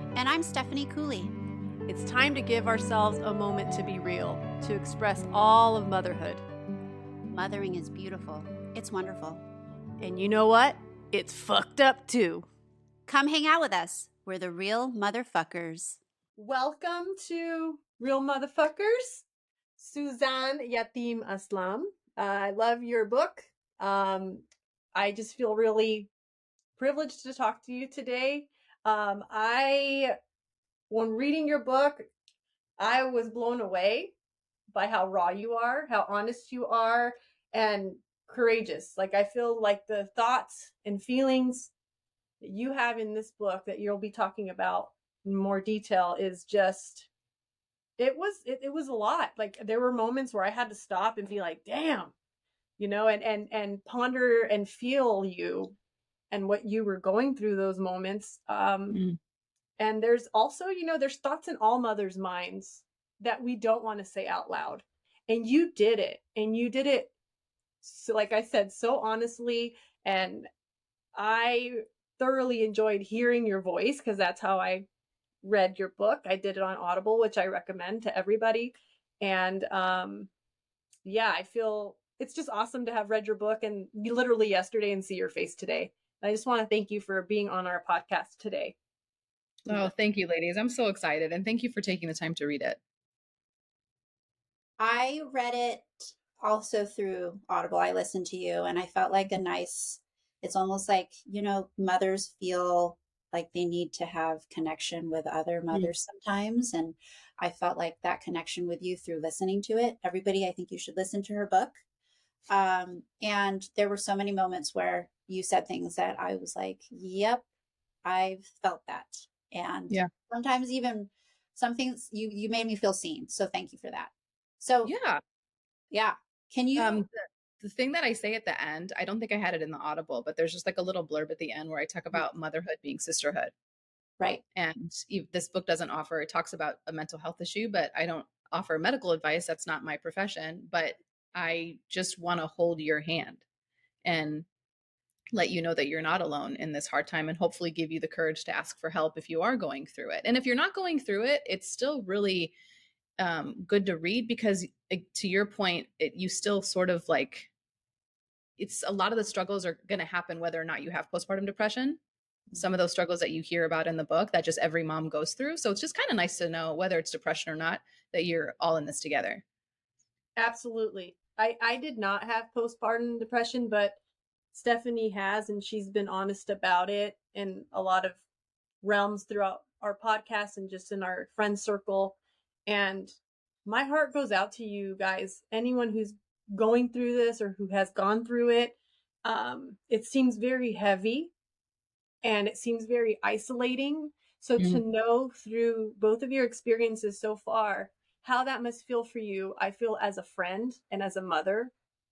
And I'm Stephanie Cooley. It's time to give ourselves a moment to be real, to express all of motherhood. Mothering is beautiful, it's wonderful. And you know what? It's fucked up too. Come hang out with us. We're the real motherfuckers. Welcome to Real Motherfuckers, Suzanne Yatim Aslam. Uh, I love your book. Um, I just feel really privileged to talk to you today. Um, I, when reading your book, I was blown away by how raw you are, how honest you are, and courageous. Like, I feel like the thoughts and feelings that you have in this book that you'll be talking about in more detail is just it was it, it was a lot like there were moments where i had to stop and be like damn you know and and and ponder and feel you and what you were going through those moments um mm. and there's also you know there's thoughts in all mothers minds that we don't want to say out loud and you did it and you did it so like i said so honestly and i thoroughly enjoyed hearing your voice because that's how i read your book i did it on audible which i recommend to everybody and um yeah i feel it's just awesome to have read your book and literally yesterday and see your face today I just want to thank you for being on our podcast today. Oh, thank you, ladies. I'm so excited. And thank you for taking the time to read it. I read it also through Audible. I listened to you and I felt like a nice, it's almost like, you know, mothers feel like they need to have connection with other mothers mm. sometimes. And I felt like that connection with you through listening to it. Everybody, I think you should listen to her book. Um, and there were so many moments where you said things that I was like, yep, I've felt that. And yeah. sometimes even some things you you made me feel seen. So thank you for that. So yeah. Yeah. Can you um the, thing that I say at the end, I don't think I had it in the audible, but there's just like a little blurb at the end where I talk mm. about motherhood being sisterhood. Right. And this book doesn't offer it talks about a mental health issue, but I don't offer medical advice. That's not my profession, but I just want to hold your hand and let you know that you're not alone in this hard time and hopefully give you the courage to ask for help if you are going through it. And if you're not going through it, it's still really um, good to read because, to your point, it, you still sort of like it's a lot of the struggles are going to happen whether or not you have postpartum depression. Some of those struggles that you hear about in the book that just every mom goes through. So it's just kind of nice to know whether it's depression or not that you're all in this together. Absolutely. I, I did not have postpartum depression, but Stephanie has, and she's been honest about it in a lot of realms throughout our podcast and just in our friend circle. And my heart goes out to you guys, anyone who's going through this or who has gone through it. Um, it seems very heavy and it seems very isolating. So mm-hmm. to know through both of your experiences so far how that must feel for you, I feel as a friend and as a mother